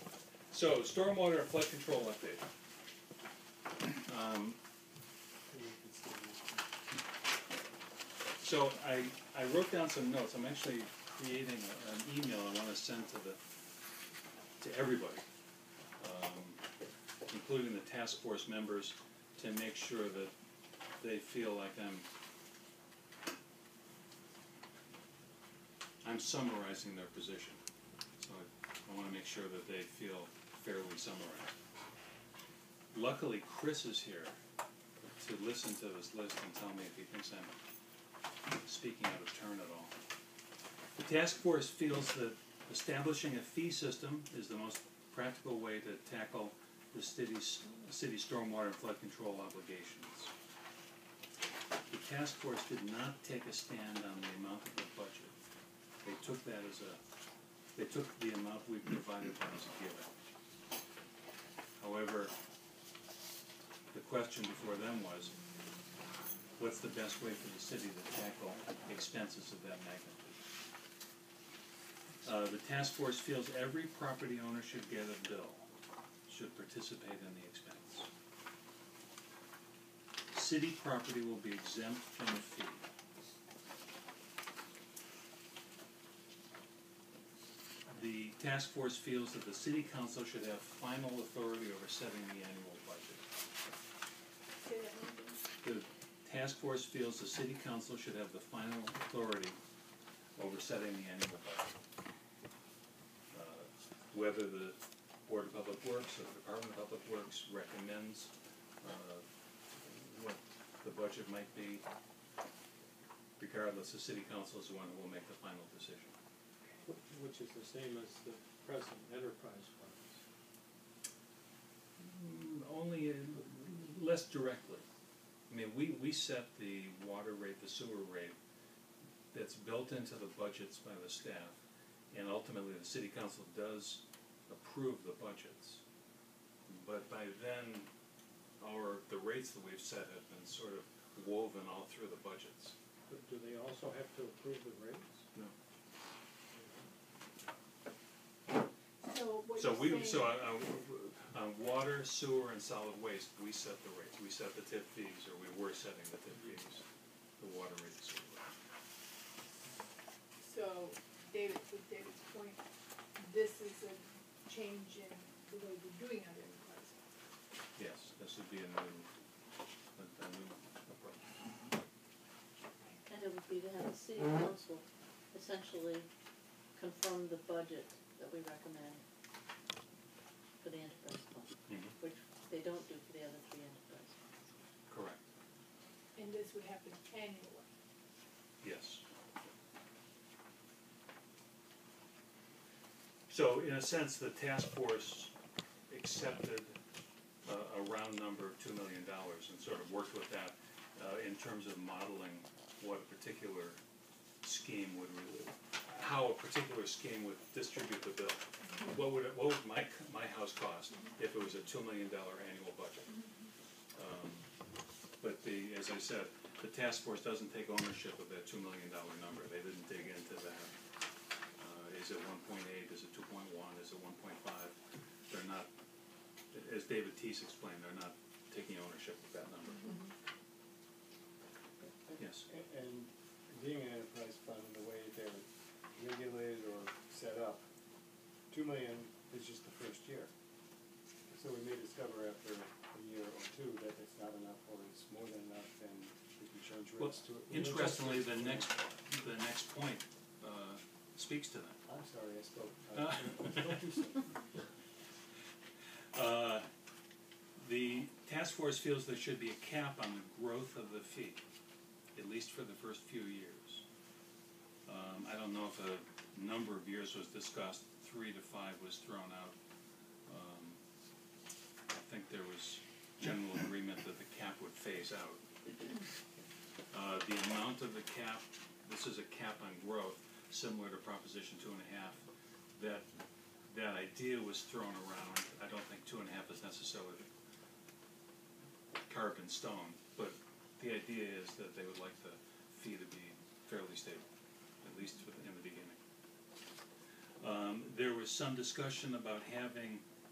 So, stormwater and flood control update. Um, So I, I wrote down some notes, I'm actually creating a- an email I wanna send to the, to everybody. um, Including the task force members, to make sure that they feel like I'm I'm summarizing their position. So I, I wanna make sure that they feel fairly summarized. Luckily, Chris is here to listen to this list and tell me if he thinks I'm speaking out of turn at all. The task force feels that establishing a fee system is the most practical way to tackle the city's, city stormwater and flood control obligations. The task force did not take a stand on the amount of the budget. They took that as a, they took the amount we provided as a given. However, the question before them was, what's the best way for the city to tackle expenses of that magnitude? Uh, the task force feels every property owner should get a bill, should participate in the expense. City property will be exempt from the fee. The task force feels that the city council should have final authority over setting the annual budget. Say that one again. The task force feels the city council should have the final authority over setting the annual budget. Uh, Whether the Board of Public Works or the Department of Public Works recommends, uh, what the budget might be, regardless, the city council is the one who will make the final decision. Wh- Which is the same as the present enterprise funds. Mm, Only uh, less directly. I mean, we, we set the water rate, the sewer rate, that's built into the budgets by the staff. And ultimately, the city council does approve the budgets. But by then, our, the rates that we've set have been sort of woven all through the budgets. But do they also have to approve the rates? No. So what So you're we, saying- so on, on, on water, sewer, and solid waste, we set the rates, we set the tip fees, or we were setting the tip fees, the water rate, sewer rate. So, David, with David's point, this is a change in the way we're doing our enterprise. Yes, this would be a new, a, a new approach. And it would be to have the city council essentially confirm the budget that we recommend for the enterprise fund, Mhm. which they don't do for the other three enterprise funds. Correct, And this would happen annually. yes. So in a sense, the task force accepted a, a round number of two million dollars and sort of worked with that, uh, in terms of modeling what a particular scheme would really, how a particular scheme would distribute the bill. What would, it- what would my, my house cost if it was a two million dollar annual budget? Um, But the, as I said, the task force doesn't take ownership of that two million dollar number, they didn't dig into that. Uh, is it one point eight, is it two point one, is it one point five? They're not, as David Teese explained, they're not taking ownership of that number. Yes. A- And being an enterprise fund, the way they're regulated or set up, two million is just the first year. So we may discover after a year or two that it's not enough or it's more than enough and we can charge Well, rates to it. Interestingly, the next, the next point, uh, speaks to that. I'm sorry, I spoke. Uh, Don't do so. Uh, The task force feels there should be a cap on the growth of the fee, at least for the first few years. Um, I don't know if a number of years was discussed, three to five was thrown out. Um, I think there was general agreement that the cap would phase out. Uh, the amount of the cap, this is a cap on growth, similar to Proposition two and a half. That, that idea was thrown around, I don't think two and a half is necessarily carved in stone, but the idea is that they would like the fee to be fairly stable, at least for-. Um, there was some discussion about having